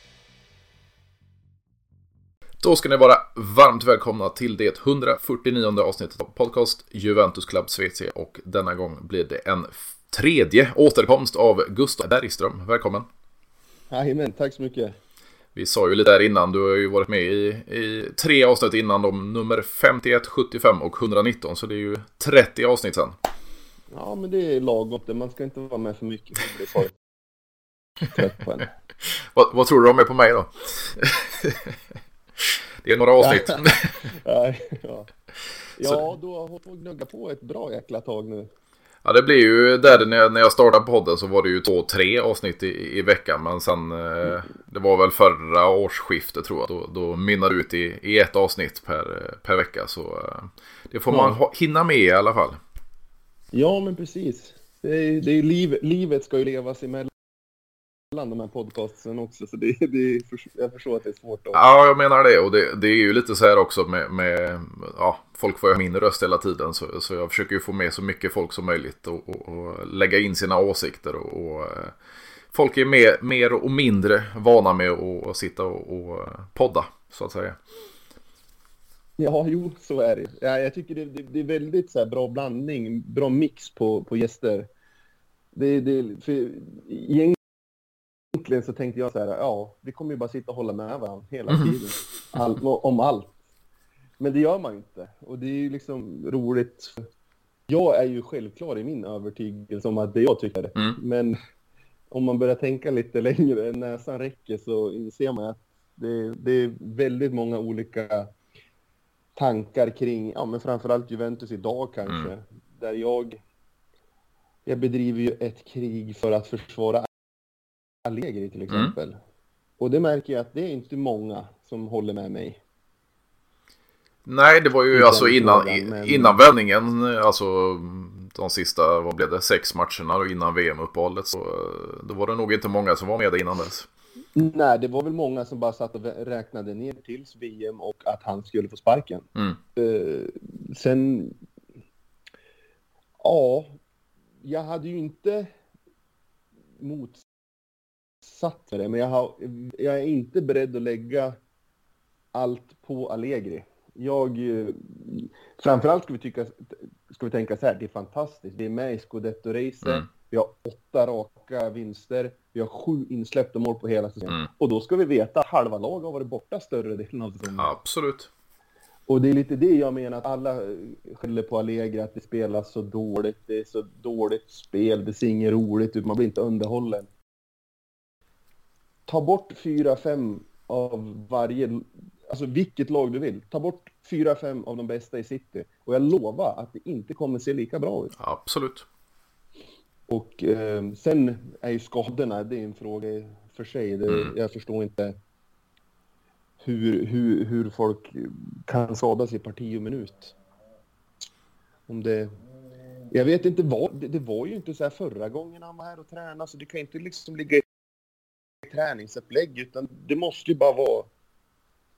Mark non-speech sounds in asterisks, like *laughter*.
Då ska ni vara varmt välkomna till det 149 avsnittet av podcast Juventus Club Schweiz och denna gång blir det en tredje återkomst av Gustav Bergström. Välkommen! Jajamän, tack så mycket! Vi sa ju lite där innan, du har ju varit med i, i tre avsnitt innan de nummer 51, 75 och 119 så det är ju 30 avsnitt sen. Ja men det är lagom, man ska inte vara med för mycket för *laughs* vad, vad tror du om är på mig då? *laughs* Det är några avsnitt. ja, *laughs* ja. ja, du har hållit på att gnugga på ett bra jäkla tag nu. Ja, det blir ju där när jag, när jag startade podden så var det ju två, tre avsnitt i, i veckan. Men sen, eh, det var väl förra årsskiftet tror jag. Då, då mynnade ut i, i ett avsnitt per, per vecka. Så eh, det får man hinna med i alla fall. Ja, men precis. Det är, det är liv, livet ska ju levas emellan mellan de här podcastsen också, så det, det, jag förstår att det är svårt. Att... Ja, jag menar det. Och det, det är ju lite så här också med, med ja, folk får ju min röst hela tiden. Så, så jag försöker ju få med så mycket folk som möjligt och, och, och lägga in sina åsikter. Och, och, eh, folk är mer, mer och mindre vana med att sitta och, och podda, så att säga. Ja, jo, så är det. Ja, jag tycker det, det, det är väldigt så bra blandning, bra mix på, på gäster. Det, det, för egentligen så tänkte jag så här, ja, vi kommer ju bara sitta och hålla med varandra hela mhm. tiden. All, om allt. Men det gör man ju inte. Och det är ju liksom roligt. Jag är ju självklar i min övertygelse om att det jag tycker. Mm. Men om man börjar tänka lite *laughs* längre än näsan räcker så inser man att det, det är väldigt många olika tankar kring, ja men framförallt Juventus idag kanske. Mm. Där jag, jag bedriver ju ett krig för att försvara Allegri till mm. exempel. Mm. Och det märker jag att det är inte många som håller med mig. Nej, det var ju alltså innan, frågan, men... innan vändningen, alltså de sista, vad blev det, sex matcherna och innan VM-uppehållet. Så eh, då var det nog inte många som var med innan dess. Nej, det var väl många som bara satt och räknade ner tills VM och att han skulle få sparken. Mm. Uh, sen, ja, jag hade ju inte mot satt med det, men jag, har, jag är inte beredd att lägga allt på Allegri. Jag, framförallt ska vi, tycka, ska vi tänka så här, det är fantastiskt. Vi är med i Scudetto-racet, mm. vi har åtta raka vinster, vi har sju insläppta mål på hela säsongen. Mm. Och då ska vi veta att halva lag har varit borta större delen av säsongen. Absolut. Och det är lite det jag menar, att alla skäller på Allegri, att det spelas så dåligt, det är så dåligt spel, det ser inget roligt ut, man blir inte underhållen ta bort fyra, fem av varje, alltså vilket lag du vill. Ta bort fyra, fem av de bästa i city. Och jag lovar att det inte kommer se lika bra ut. Absolut. Och eh, sen är ju skadorna, det är en fråga för sig. Det, mm. Jag förstår inte hur, hur, hur folk kan skada sig parti och minut. Om det... Jag vet inte vad, det, det var ju inte så här förra gången han var här och tränade, så det kan inte liksom ligga träningsupplägg, utan det måste ju bara vara